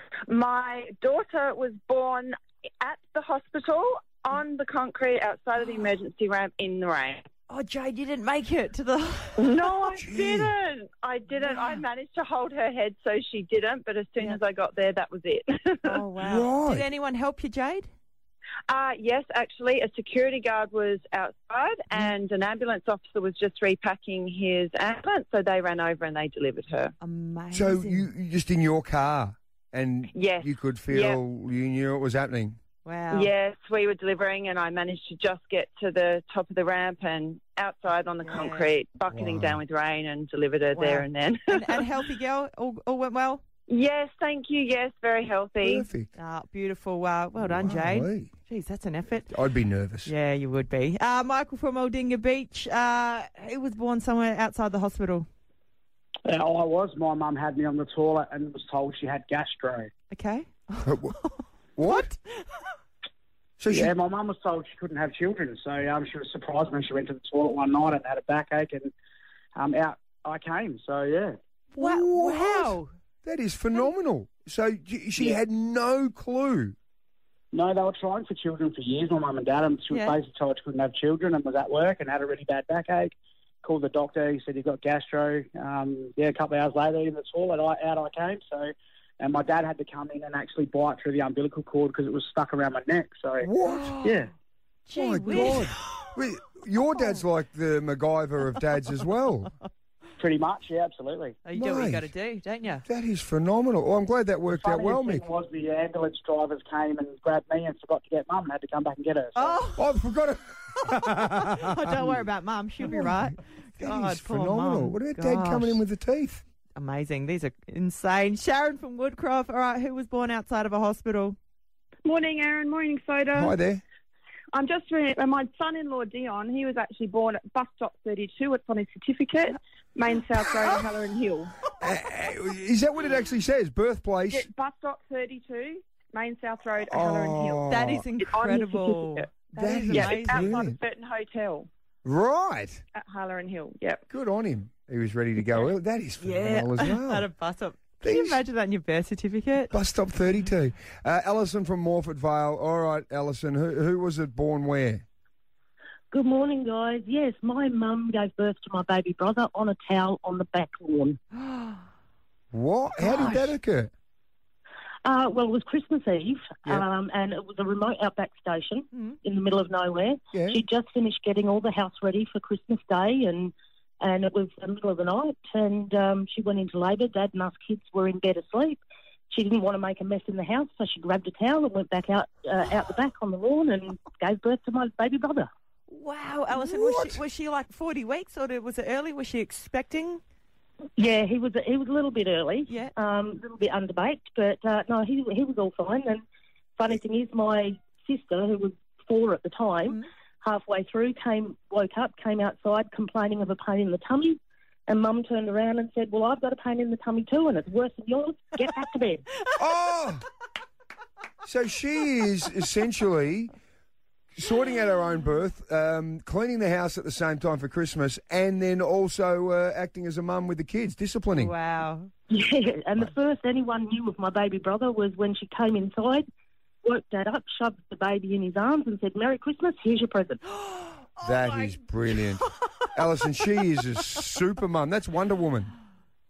My daughter was born at the hospital on the concrete outside of the emergency ramp in the rain. Oh, Jade, you didn't make it to the. No, I Gee. didn't. I didn't. I managed to hold her head so she didn't, but as soon Yeah. as I got there, that was it. Oh wow! Right. Did anyone help you, Jade? uh, yes, actually, a security guard was outside Mm-hmm. and an ambulance officer was just repacking his ambulance, so they ran over and they delivered her. Amazing. So you you just in your car and Yes. you could feel you knew it was happening. Wow. Yes, we were delivering, and I managed to just get to the top of the ramp and outside on the Yeah. concrete, bucketing Wow. down with rain, and delivered her Wow. there and then. and, and healthy girl, all, all went well. yes, thank you. Yes, very healthy. Perfect. Ah, beautiful. Uh, well done, Jade. Wowee. Jeez, that's an effort. I'd be nervous. Yeah, you would be. Uh, Michael from Aldinga Beach. Uh, he was born somewhere outside the hospital. Yeah, I was. My mum had me on the toilet and was told she had gastro. Okay. But wh- what? So she Yeah, my mum was told she couldn't have children, so um, she was surprised when she went to the toilet one night and had a backache, and um, out I came. So yeah, What? Wow. wow. that is phenomenal. So y- she had no clue. no, they were trying for children for years. My mum and dad, and she was Yeah. basically told she couldn't have children, and was at work and had a really bad backache. Called the doctor. He said you've got gastro. Um, yeah, a couple of hours later in the toilet, I, out I came. So, and my dad had to come in and actually bite through the umbilical cord because it was stuck around my neck. So What? yeah. Gee my whiz. God. Wait, Your dad's like the MacGyver of dads as well. Pretty much, yeah, absolutely. Oh, you do what you Mate. got to do, don't you? That is phenomenal. Oh, I'm glad that worked out Funniest well, thing Mick. was the ambulance drivers came and grabbed me and forgot to get mum and had to come back and get her. So Oh, Oh, I forgot. it. oh, don't worry about mum. She'll be right. Oh, That is God, poor phenomenal. mum. What about dad coming Gosh. in with the teeth? Amazing. These are insane. Sharon from Woodcroft. All right, who was born outside of a hospital? Morning, Aaron. Morning, Soda. Hi there. I'm just re- uh, my son-in-law Dion. He was actually born at bus stop 32. It's on his certificate, Main South Road, Halloran Hill. Uh, uh, is that what it actually says? Birthplace. Yeah, bus stop 32, Main South Road, Halloran Hill. Oh, That is incredible. certificate. that is yeah, amazing. it's outside a brilliant. certain hotel Right. at Halloran Hill. Yep. Good on him. He was ready to go. Well, that is Yeah. phenomenal as well. At a bus stop. Can you These- imagine that in your birth certificate? Bus stop 32. Uh, Alison from Morford Vale. All right, Alison. Who, who was it born where? Good morning, guys. Yes, my mum gave birth to my baby brother on a towel on the back lawn. What? How did that occur? Uh, well, it was Christmas Eve, Yeah. Hmm. um, and it was a remote outback station Mm. in the middle of nowhere. Yeah. She'd just finished getting all the house ready for Christmas Day, and and it was the middle of the night, and um, she went into labour. Dad and us kids were in bed asleep. She didn't want to make a mess in the house, so she grabbed a towel and went back out uh, out the back on the lawn and gave birth to my baby brother. Wow, Alison, was What? she, was she like 40 weeks or did- was it early? Was she expecting? Yeah, he was he was a little bit early, Yeah. um, a little bit underbaked, but uh, no, he he was all fine. And funny thing is, my sister, who was four at the Mm. time, halfway through came woke up, came outside complaining of a pain in the tummy, and Mum turned around and said, "Well, I've got a pain in the tummy too, and it's worse than yours. Get back to bed." Oh! So she is essentially sorting out her own birth, um, cleaning the house at the same time for Christmas, and then also uh, acting as a mum with the kids, disciplining. Wow. Yeah, and the first anyone knew of my baby brother was when she came inside, woke Dad up, shoved the baby in his arms, and said, "Merry Christmas. Here's your present." That is brilliant. Alison, she is a super mum. That's Wonder Woman.